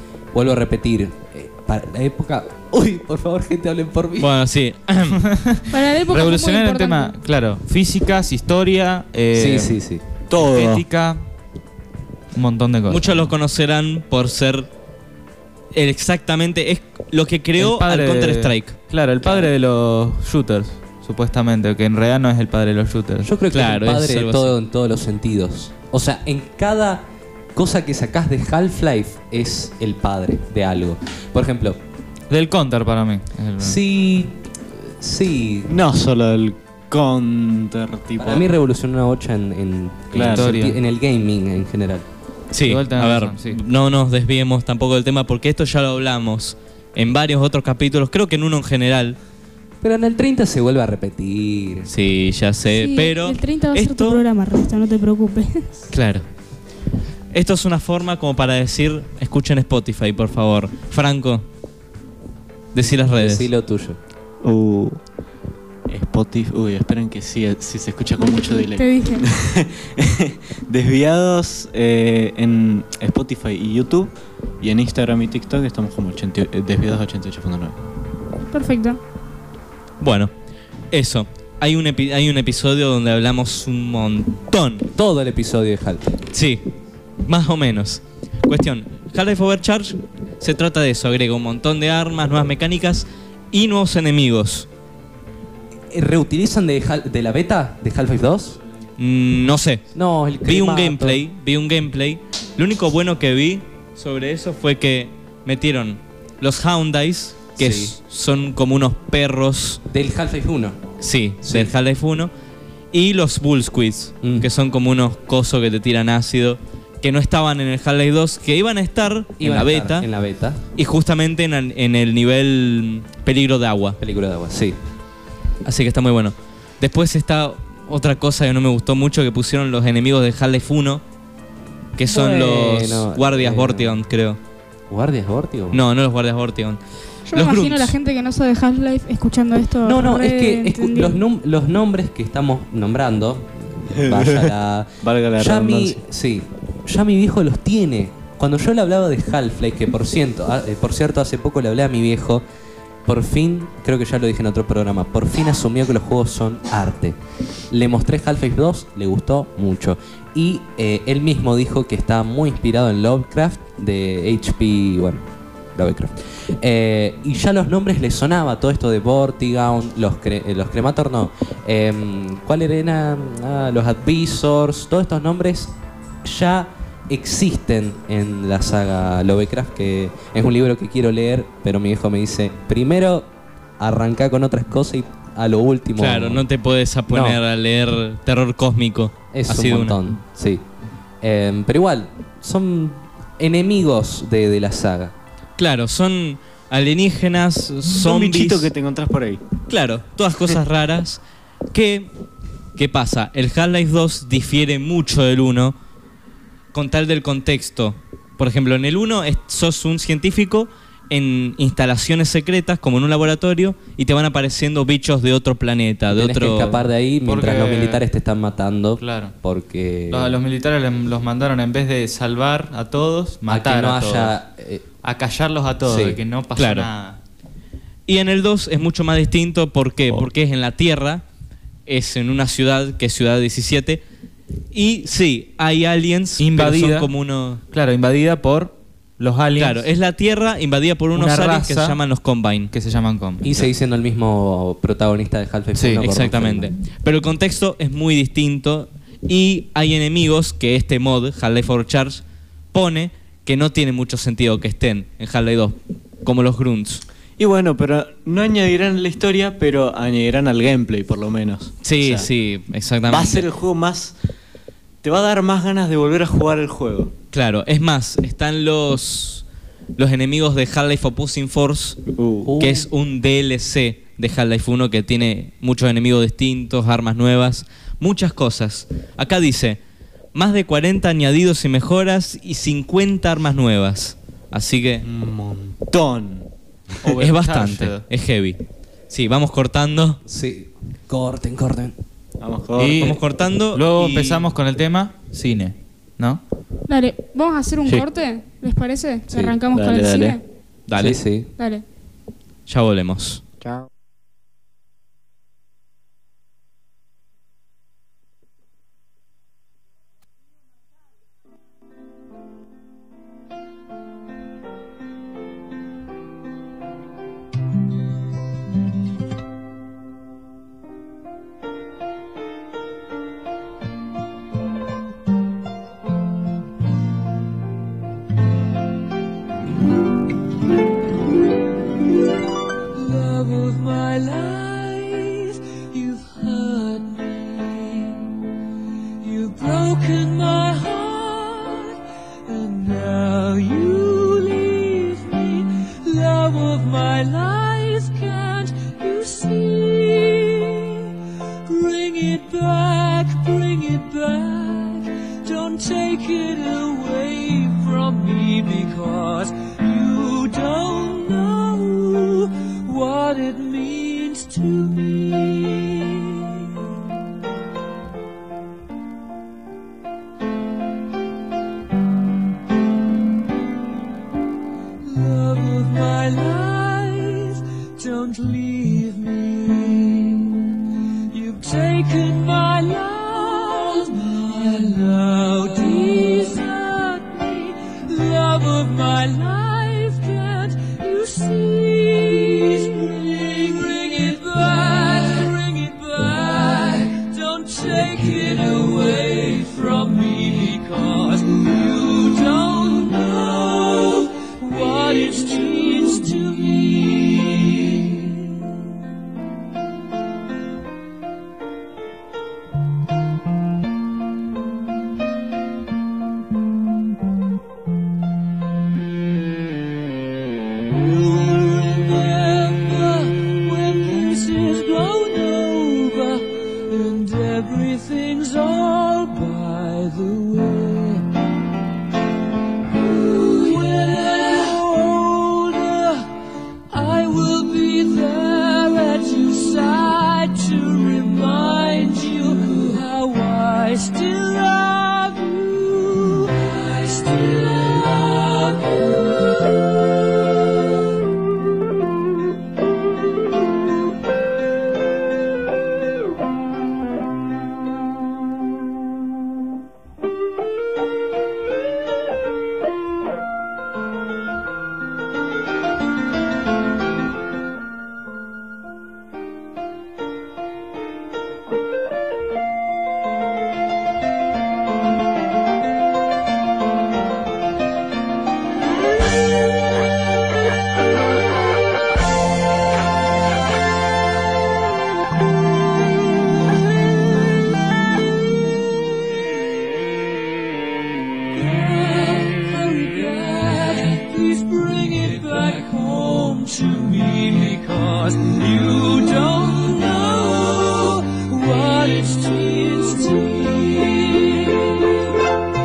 Vuelvo a repetir, eh, para la época... Uy, por favor, gente, hablen por mí. Bueno, sí. Para la época Revolucionario fue el muy tema, importante. claro, físicas, historia, eh, sí, sí, sí. Todo. estética, un montón de cosas. Muchos los conocerán por ser el- exactamente es lo que creó El padre al de- Counter Strike. Claro, el padre de los shooters, supuestamente, que en realidad no es el padre de los shooters. Yo creo que es Claro, es el padre de algo todo en todos los sentidos. O sea, en cada cosa que sacás de Half-Life es el padre de algo. Por ejemplo, Del counter para mí. es el- si. Sí. No solo el counter, tipo. Para mí revolucionó una bocha en, en, Claro. en, el- en el gaming en general. Sí, a Igual tenés ver, razón, sí. no nos desviemos tampoco del tema porque esto ya lo hablamos en varios otros capítulos, creo que en uno en general. Pero en el 30 se vuelve a repetir. Sí, ya sé, Sí, pero El 30 va a ser tu esto programa, Rasta, no te preocupes. Claro. Esto es una forma como para decir, escuchen Spotify, por favor. Franco, decí las redes. Sí, lo tuyo. Uh, Spotify. Uy, esperen que sí, sí se escucha con mucho Te delay. dije. Desviados eh, en Spotify y YouTube. Y en Instagram y TikTok estamos como 80 eh, desviados 88.9. Perfecto. Bueno, eso. Hay un, epi- hay un episodio donde hablamos un montón. Todo el episodio de Half-Life. Sí, más o menos. Cuestión, Half-Life Overcharge se trata de eso. Agrega un montón de armas, nuevas mecánicas y nuevos enemigos. Eh, ¿Reutilizan de, Hal- de la beta de Half-Life 2? Mm, No sé, No, el Vi un cremato. gameplay, vi un gameplay. Lo único bueno que vi sobre eso fue que metieron los Houndies, que Sí. s- son como unos perros, Del Half-Life 1. sí, Sí. del Half-Life 1, y los Bullsquids, Mm. que son como unos cosos que te tiran ácido, que no estaban en el Half-Life 2, que iban a estar en Iban la a estar beta, En la beta. y justamente en, el- en el nivel mm, peligro de agua. Película de agua, sí. Así que está muy bueno. Después está otra cosa que no me gustó mucho que pusieron los enemigos de Half-Life 1, que son Bueno, los guardias eh. Vortigaunt, creo. ¿Guardias Vórtigo? No, no los guardias Vortigaunt. Yo me Los imagino a la Grunts. gente que no sabe Half-Life escuchando esto. No, no, es que re escu- entendido. los, num- los nombres que estamos nombrando, vaya la... Valga la ya mi, redundancia. sí, ya mi viejo los tiene. Cuando yo le hablaba de Half-Life, que por cierto, ah, eh, por cierto, hace poco le hablé a mi viejo, por fin, creo que ya lo dije en otro programa, por fin asumió que los juegos son arte. Le mostré Half-Life 2, le gustó mucho. Y eh, él mismo dijo que está muy inspirado en Lovecraft, de HP, bueno, Lovecraft. Eh, y ya los nombres le sonaba, todo esto de Vortigaund, los, cre- eh, los Cremator, no. Em, ¿Cuál era? Ah, los Advisors, todos estos nombres ya existen en la saga Lovecraft, que es un libro que quiero leer, pero mi hijo me dice, primero arranca con otras cosas y a lo último... Claro, no te puedes a poner No. a leer terror cósmico. Es Así de un una. montón, sí. Em, pero igual, son enemigos de, de la saga. Claro, son alienígenas, Son zombies. bichitos que te encontrás por ahí. Claro, todas cosas raras. Que, ¿Qué pasa? El Half-Life 2 difiere mucho del 1 con tal del contexto. Por ejemplo, en el 1 es- sos un científico en instalaciones secretas, como en un laboratorio, y te van apareciendo bichos de otro planeta, de Tenés otro... que escapar de ahí mientras Porque- los militares te están matando. Claro. Porque. Los, los militares lem- los mandaron en vez de salvar a todos, matar a a, que no todos. haya. eh, A callarlos a todos, Sí, de que no pasó claro. nada. Y en el 2 es mucho más distinto, ¿por qué? Oh. Porque es en la Tierra, es en una ciudad que es Ciudad 17, y sí, hay aliens, pero Invadida. son como unos... Claro, invadida por los aliens Claro, es la Tierra invadida por unos Una aliens que se raza. llaman los Combine. que se llaman com. y sigue siendo el mismo protagonista de Half-Life. Sí, 1, Gordon Exactamente. Freeman. Pero el contexto es muy distinto y hay enemigos que este mod, Half-Life Overcharge, pone que no tiene mucho sentido que estén en Half-Life 2, como los Grunts. Y bueno, pero no añadirán la historia, pero añadirán al gameplay por lo menos. Sí, O sea, sí, exactamente. Va a ser el juego más. Te va a dar más ganas de volver a jugar el juego. Claro, es más, están los los enemigos de Half-Life Opposing Force, Uh. Uh. que es un DLC de Half-Life 1 que tiene muchos enemigos distintos, armas nuevas, muchas cosas. Acá dice, más de 40 añadidos y mejoras y 50 armas nuevas. Así que Mm. Un montón. es bastante, es heavy. Sí, vamos cortando. Sí, corten, corten. Vamos con. Y Vamos cortando Luego y- empezamos con el tema cine, ¿no? Dale, ¿vamos a hacer un Sí. corte? ¿Les parece? Sí. Arrancamos Dale, con el dale. cine. Dale, Sí, sí. Dale. ya volvemos. love of my life. You've hurt me. You've broken my heart, and now you leave me. Love of my life, can't you see? Bring it back, bring it back. Don't take it away from me because you don't know what it means to me. love of my life, don't leave me. You've taken my love, and now desert me. Love of my life, can't you see? Bring, bring it back, bring it back. Don't take it away from me because you don't know what it means to me. Remember when this is blown over and everything's all by the way. When older, I will be there at your side to remind you how I still love you. I still love you. Please bring it back home to me because you don't know what it means to me.